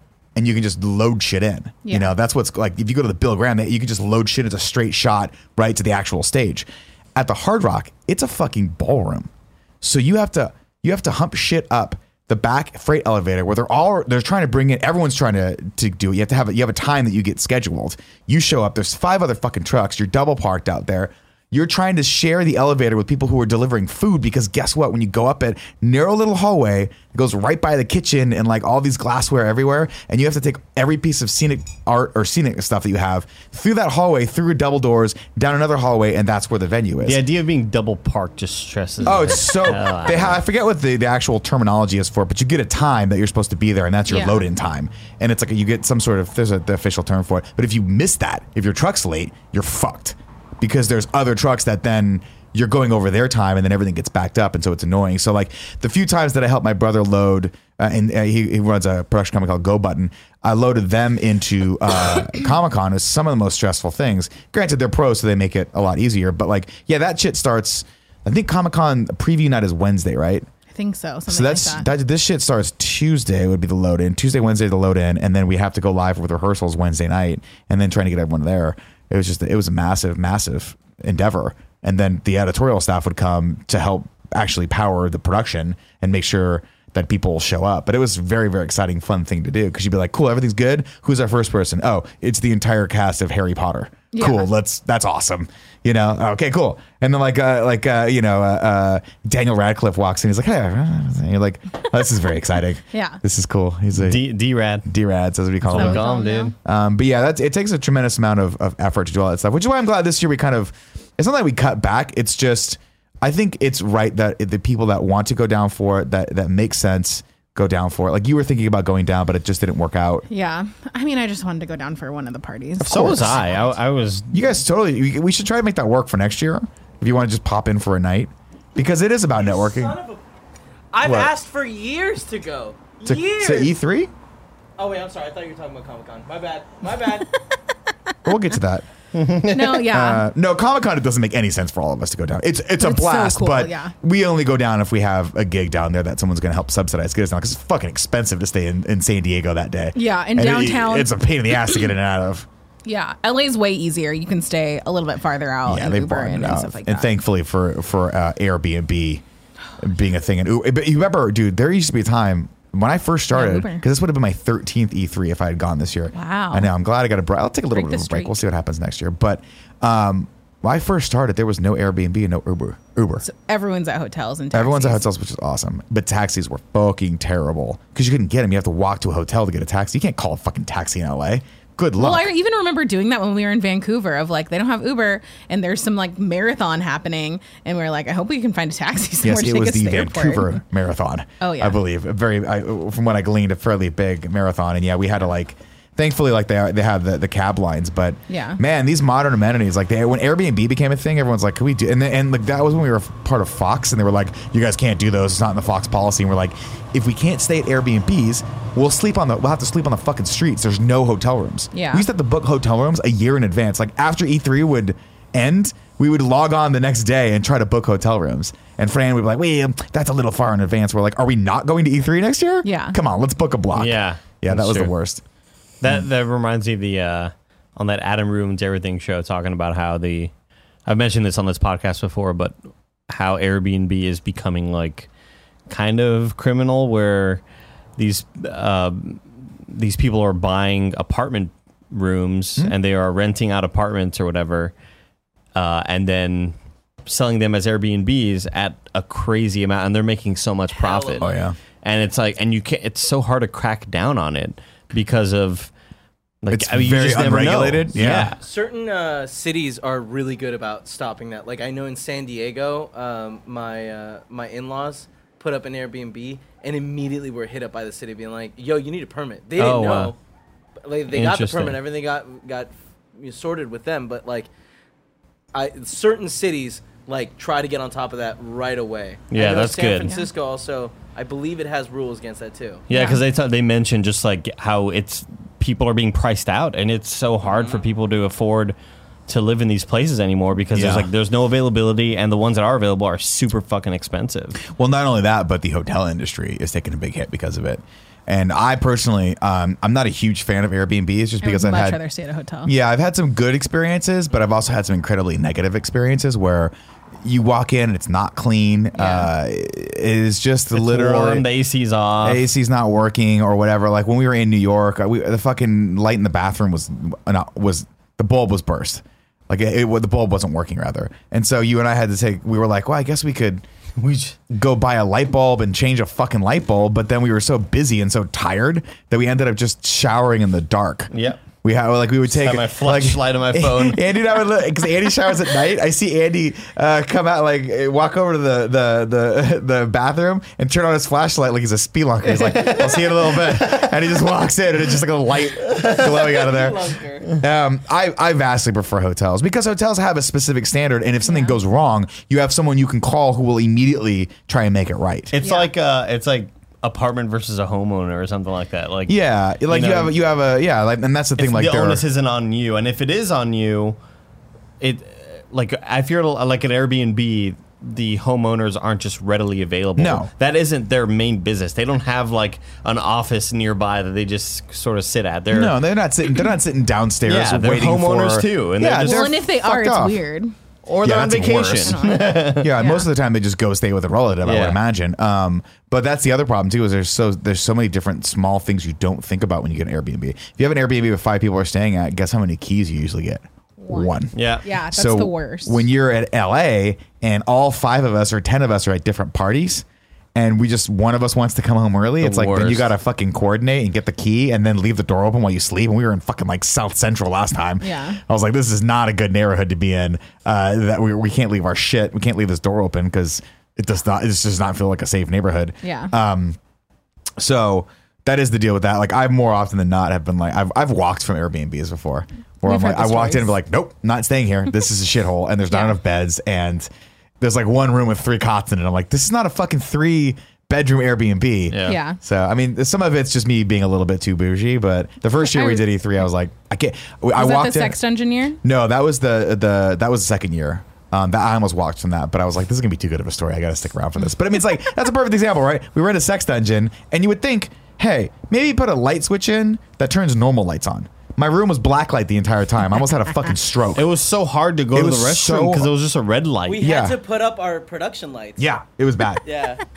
and you can just load shit in. Yeah. You know, that's what's like if you go to the Bill Graham, you can just load shit into a straight shot right to the actual stage. At the Hard Rock, it's a fucking ballroom. So you have to you have to hump shit up the back freight elevator where they're all they're trying to bring in everyone's trying to to do it. You have to have a, you have a time that you get scheduled. You show up. There's five other fucking trucks. You're double parked out there. You're trying to share the elevator with people who are delivering food because guess what? When you go up it, narrow little hallway it goes right by the kitchen and like all these glassware everywhere, and you have to take every piece of scenic art or scenic stuff that you have through that hallway, through double doors, down another hallway, and that's where the venue is. The idea of being double parked just stresses. Oh, me. it's so they have. I forget what the, the actual terminology is for, it, but you get a time that you're supposed to be there, and that's your Yeah. load-in time. And it's like you get some sort of there's a the official term for it. But if you miss that, if your truck's late, you're fucked because there's other trucks that then you're going over their time, and then everything gets backed up, and so it's annoying. So like the few times that I helped my brother load, uh, and uh, he, he runs a production company called Go Button. I loaded them into uh, Comic Con is some of the most stressful things. Granted, they're pros, so they make it a lot easier. But like, yeah, that shit starts. I think Comic Con preview night is Wednesday, right? I think so. Something So that's like that. that. This shit starts Tuesday. Would be the load in Tuesday, Wednesday the load in, and then we have to go live with rehearsals Wednesday night, and then trying to get everyone there. It was just it was a massive, massive endeavor. And then the editorial staff would come to help actually power the production and make sure that people show up. But it was a very, very exciting, fun thing to do because you'd be like, "Cool, everything's good. Who's our first person? Oh, it's the entire cast of Harry Potter. Yeah. Cool, let's that's awesome you know okay cool and then like uh like uh you know uh, uh daniel radcliffe walks in he's like hey uh," and you're like oh, this is very exciting Yeah. this is cool he's a D D rad. d-rads as we Oh call him Calm, Yeah. dude. um but yeah that's it takes a tremendous amount of, of effort to do all that stuff which is why i'm glad this year we kind of it's not that we cut back it's just i think it's right that the people that want to go down for it that that makes sense go down for it like you were thinking about going down but it just didn't work out Yeah. I mean, I just wanted to go down for one of the parties. So was I. I. I was. You guys totally. we- We should try to make that work for next year. If you want to just pop in for a night, because it is about Son networking. of a- I've What? asked for years to go. To, years. to E E3, oh wait, I'm sorry. I thought you were talking about Comic Con. My bad. My bad. But we'll get to that. No, yeah. Uh, no, Comic Con it doesn't make any sense for all of us to go down. It's it's a Um, But it's so blast, cool, but yeah. we only go down if we have a gig down there that someone's going to help subsidize. Get us down because it's fucking expensive to stay in, in San Diego that day. Yeah, and it- downtown- it's a pain in the ass to get in and out of. yeah. LA's way easier. You can stay a little bit farther out Yeah, Oh, and they Uber brought in it and out. stuff like and that. thankfully for for uh, Airbnb being a thing. And Uber, but you remember, dude, there used to be a time when I first started Uber. because this would have been my 13th E3 if I had gone this year. Wow. I know. I'm glad I got a break. I'll take a little Break bit of the a break. streak. We'll see what happens next year. But um, when I first started, there was no Airbnb and no Uber. Uber. Everyone's at hotels and taxis. Everyone's at hotels, which is awesome. But taxis were fucking terrible because you couldn't get them. You have to walk to a hotel to get a taxi. You can't call a fucking taxi in LA. Good luck. Well, I even remember doing that when we were in Vancouver of like they don't have Uber and there's some like marathon happening and we are like I hope we can find a taxi somewhere Yes, to it take was us to the the airport. Vancouver Marathon. Oh, yeah. I believe a very I, from what I gleaned, a fairly big marathon, and yeah, we had to like. Thankfully, like they are, they have the, the cab lines, but Yeah. man, these modern amenities like they when Airbnb became a thing, everyone's like, "Can we do?" And then, and like that was when we were part of Fox, and they were like, "You guys can't do those. It's not in the Fox policy." And we're like, "If we can't stay at Airbnbs, we'll sleep on the we'll have to sleep on the fucking streets. There's no hotel rooms. Yeah. we used to have to book hotel rooms a year in advance. Like after E3 would end, we would log on the next day and try to book hotel rooms. And Fran would be like, "Wait, that's a little far in advance." We're like, "Are we not going to E3 next year? Yeah. come on, let's book a block." Yeah, yeah, that that's was the true. worst. Hmm. That that reminds me of the uh, on that Adam ruins everything show talking about how the I've mentioned this on this podcast before, but how Airbnb is becoming like kind of criminal, where these uh, these people are buying apartment rooms Hmm. and they are renting out apartments or whatever, uh, and then selling them as Airbnbs at a crazy amount, and they're making so much profit Oh yeah, and it's like and you can't it's so hard to crack down on it because of like It's I mean, very you just never know. unregulated, yeah. Certain uh, cities are really good about stopping that. Like I know in San Diego, um, my uh, my in laws put up an Airbnb and immediately were hit up by the city being like, "Yo, you need a permit." They didn't Oh, know. wow. But, Like they got the Interesting. permit, everything got got you know, sorted with them, but like I certain cities like try to get on top of that right away. I Yeah, know that's San good. Francisco also, I believe it has rules against that too. yeah Yeah. because they t- they mentioned Mm-hmm. just like how it's people are being priced out and it's so hard for people to afford to live in these places anymore because Yeah. there's like there's no availability and the ones that are available are super fucking expensive. Well, not only that, but the hotel industry is taking a big hit because of it. And I personally, um, I'm not a huge fan of Airbnb. It's just I would because I've much had rather stay at a hotel. Yeah, I've had some good experiences, but I've also had some incredibly negative experiences where you walk in and it's not clean. Uh, it is just the Warm, literal the AC's off. AC's not working or whatever. Like when we were in New York, uh, we, the fucking light in the bathroom was not, was the bulb was burst. Like it, it, the bulb wasn't working rather, and so you and I had to take. We were like, well, I guess we could we just, go buy a light bulb and change a fucking light bulb, but then we were so busy and so tired that we ended up just showering in the dark. Yep. We had like we would take had my flashlight on my phone. Andy and I would because Andy showers at night. I see Andy uh, come out like uh, walk over to the the the the bathroom and turn on his flashlight like he's a spelunker. He's like, "I'll see you in a little bit," and he just walks in and it's just like a light glowing out of there. Um, I, I vastly prefer hotels because hotels have a specific standard, and if something goes wrong, you have someone you can call who will immediately try and make it right. it's like uh, it's like apartment versus a homeowner or something like that. Like yeah, like you, know, have you have a yeah, like, and that's the thing. it's- Like the there are- onus isn't on you, and if it is on you, it like if you're like an Airbnb, the homeowners aren't just readily available. No. that isn't their main business. They don't have like an office nearby that they just sort of sit at. They're no, they're not sitting. They're not sitting downstairs. Yeah, they're waiting homeowners for, too, and they're yeah, just- Well, and if they are, fucked it's off. weird. or they're Yeah, on that's worse. vacation. Yeah, most of the time they just go stay with a relative. I would Yeah. imagine. Um, but that's the other problem too. Is there's so there's so many different small things you don't think about when you get an Airbnb. If you have an Airbnb with five people are staying at, guess how many keys you usually get? One. Yeah. Yeah, that's so the worst. When you're at LA and all five of us or ten of us are at different parties, and we just one of us wants to come home early, it's like then you worst. gotta fucking coordinate and get the key and then leave the door open while you sleep. And we were in fucking like South Central last time. Yeah. I was like, this is not a good neighborhood to be in. Uh, that we we can't leave our shit. We can't leave this door open because it does not. It just does not feel like a safe neighborhood. Yeah. Um, So. That is the deal with that. Like I've more often than not have been like I've, I've walked from Airbnbs before, where We've I'm like heard I the walked in and stories. be like, nope, not staying here. This is a shithole, and there's not Yeah. enough beds, and there's like one room with three cots in it. I'm like, this is not a fucking three bedroom Airbnb. Yeah. yeah. So I mean, some of it's just me being a little bit too bougie, but the first year I we was- did E3, I was like, I can't. I Is that walked the in. sex dungeon year? Uh-huh. No, that was the the that was the second year. Um, that I almost walked from that, but I was like, this is gonna be too good of a story. I gotta stick around for this. But I mean, it's like that's a perfect example, right? We were in a sex dungeon, and you would think, hey, maybe put a light switch in that turns normal lights on. My room was black light the entire time. I almost had a fucking stroke. It was so hard to go It to the was restroom so- because it was just a red light. We Yeah. had to put up our production lights. yeah, it was bad. Yeah.